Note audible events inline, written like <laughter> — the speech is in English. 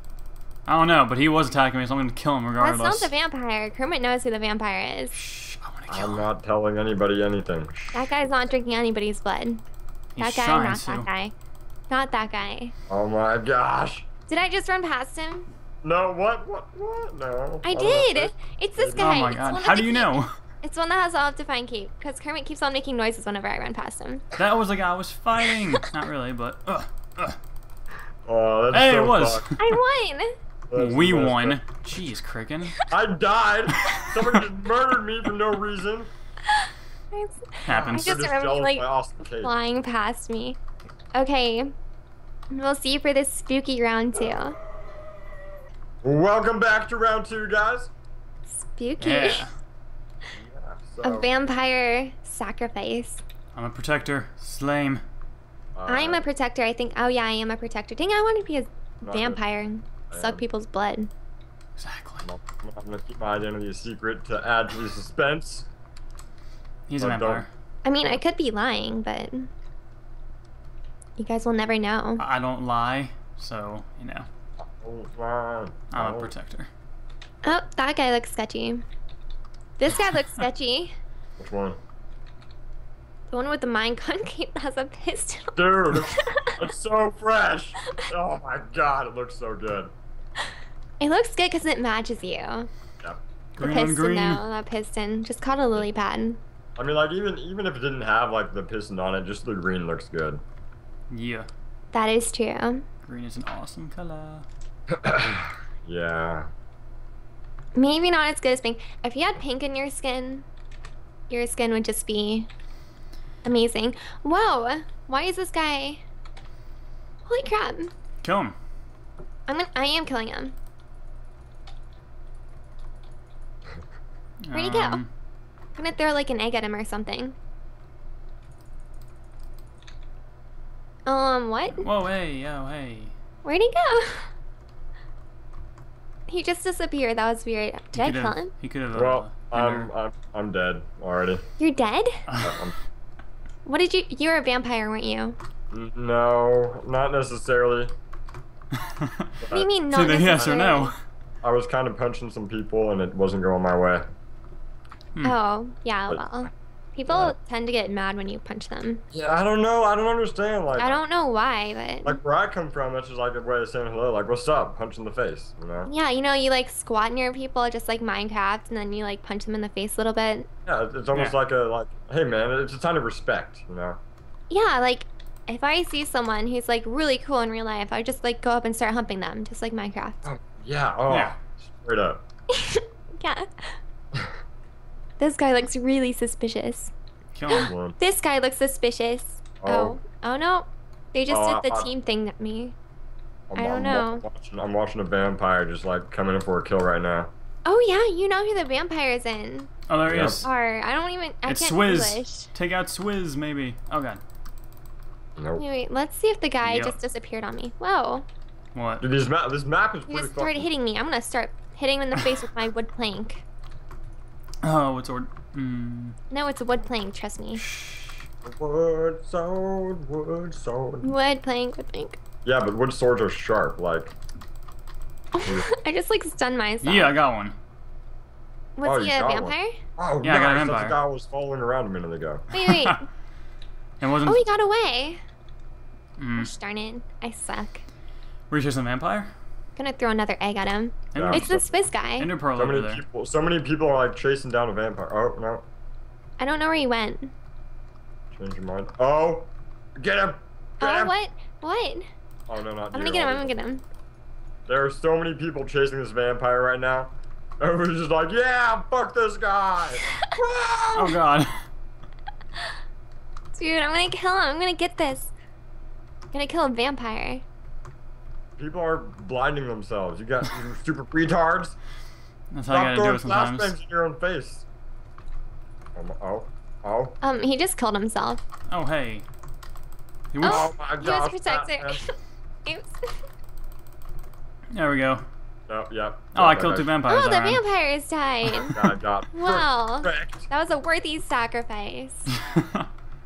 I don't know, but he was attacking me, so I'm gonna kill him regardless. That's regardless. not the vampire. Kermit knows who the vampire is. Shh, I wanna kill I'm him. not telling anybody anything. That guy's not drinking anybody's blood. He's that guy, trying not to. that guy. Not that guy. Oh my gosh. Did I just run past him? No, what, what, what? No. I don't did. know. It's this oh guy. Oh my god, how do the you cape. know? <laughs> It's one that has the defined cape. Because Kermit keeps on making noises whenever I run past him. That was the guy I was fighting. <laughs> not really, but. Ugh, ugh. Oh, that's Hey, so it was. fucked. I won. <laughs> That's we won. up. Jeez, Kricken. I died. Someone just murdered me for no reason. I Happens. just They're remember you, like, by awesome cake. flying past me. Okay. We'll see you for this spooky round two. Welcome back to round two, guys. Spooky. Yeah. <laughs> Yeah, so, A vampire sacrifice. I'm a protector. Slame. uh, I'm a protector, I think. Oh, yeah, I am a protector. Dang, I want to be a vampire and suck people's blood. Exactly. I'm, I'm gonna keep my identity a secret to add to the suspense. He's a vampire. I mean, I could be lying, but you guys will never know. I I don't lie, so, you know, Oh. I'm a Oh. protector. Oh, that guy looks sketchy. This guy looks <laughs> sketchy. Which one? The one with the mind <laughs> concave has a pistol. Dude, <laughs> it's so fresh. Oh my god, it looks so good. It looks good because it matches you. Yeah. The Green on piston, green. though, that piston. Just called a lily pad. I mean, like even even if it didn't have like the piston on it, just the green looks good. Yeah. That is true. Green is an awesome color. <coughs> yeah. Maybe not as good as pink. If you had pink in your skin, your skin would just be amazing. Whoa! Why is this guy? Holy crap! Kill him. I'm gonna. I am killing him. Where'd he go? Um, I'm gonna throw like an egg at him or something. Um, what? Whoa, hey, yo, hey. Where'd he go? <laughs> He just disappeared. That was weird. Did I kill him? He could have. Well, uh, I'm I'm I'm dead already. You're dead? <laughs> What did you? You were a vampire, weren't you? no, not necessarily. <laughs> What do you mean to not the yes or no. I was kind of punching some people and it wasn't going my way. Hmm. Oh, yeah, But- well. People Yeah. tend to get mad when you punch them. Yeah, I don't know. I don't understand. Like, I don't know why, but like where I come from, it's just like a way of saying hello. Like, what's up? Punch in the face. You know? yeah, you know, you like squat near people just like Minecraft, and then you like punch them in the face a little bit. Yeah, it's- it's almost Yeah. like a like, hey man, it's a sign of respect. You know? Yeah, like if I see someone who's like really cool in real life, I just like go up and start humping them, just like Minecraft. Oh, yeah. Oh, Yeah. straight up. <laughs> yeah. This guy looks really suspicious. Kill him. <gasps> This guy looks suspicious. Oh. Oh. Oh, no. They just Oh, did the I- team thing at me. I'm, I don't I'm know. Watching, I'm watching a vampire just like coming in for a kill right now. Oh yeah, you know who the vampire is in Oh, there he Yeah. is. are. I don't even I It's can't Swizz. English. Take out Swizz, maybe. Oh, God. Nope. Wait, wait, let's see if the guy Yep. just disappeared on me. Whoa. What? Dude, this map, this map is He pretty just started fucking- hitting me. I'm gonna start hitting him in the face with my wood plank. Oh, what's sword? Mm. No, it's a wood plank, trust me. Wood sword, wood sword. Wood plank, wood plank. Yeah, but wood swords are sharp. Like, <laughs> I just like stunned myself. Yeah, I got one. Was Oh, he a got one. vampire? oh, Yeah, I got a nice. That's the guy was following around a minute ago. Wait, wait. <laughs> <laughs> It wasn't. oh, he got away. Mm. Gosh darn it. I suck. Were you chasing a vampire? Gonna throw another egg at him. Yeah. It's the Swiss guy. Ender Pearl So over many there. people, so many people are like chasing down a vampire. Oh no, I don't know where he went. change your mind. Oh, get him! Get Oh, him! what? What? Oh no, not I'm gonna get him. I'm gonna get him. There are so many people chasing this vampire right now. Everyone's just like, yeah, fuck this guy. <laughs> Oh god. Dude, I'm gonna kill him. I'm gonna get this. I'm gonna kill a vampire. People are blinding themselves. You got you <laughs> stupid retards. That's how I Stop gotta do throwing it sometimes. flashbangs in your own face. Um, oh, oh, Um, he just killed himself. Oh hey. He Oh, was- oh my he was gosh. protector. Batman. Oops. There we go. Oh, yeah. Oh, I killed two vampires. Oh, the that round. vampires <laughs> died. God, God. Wow. Perfect. That was a worthy sacrifice. <laughs>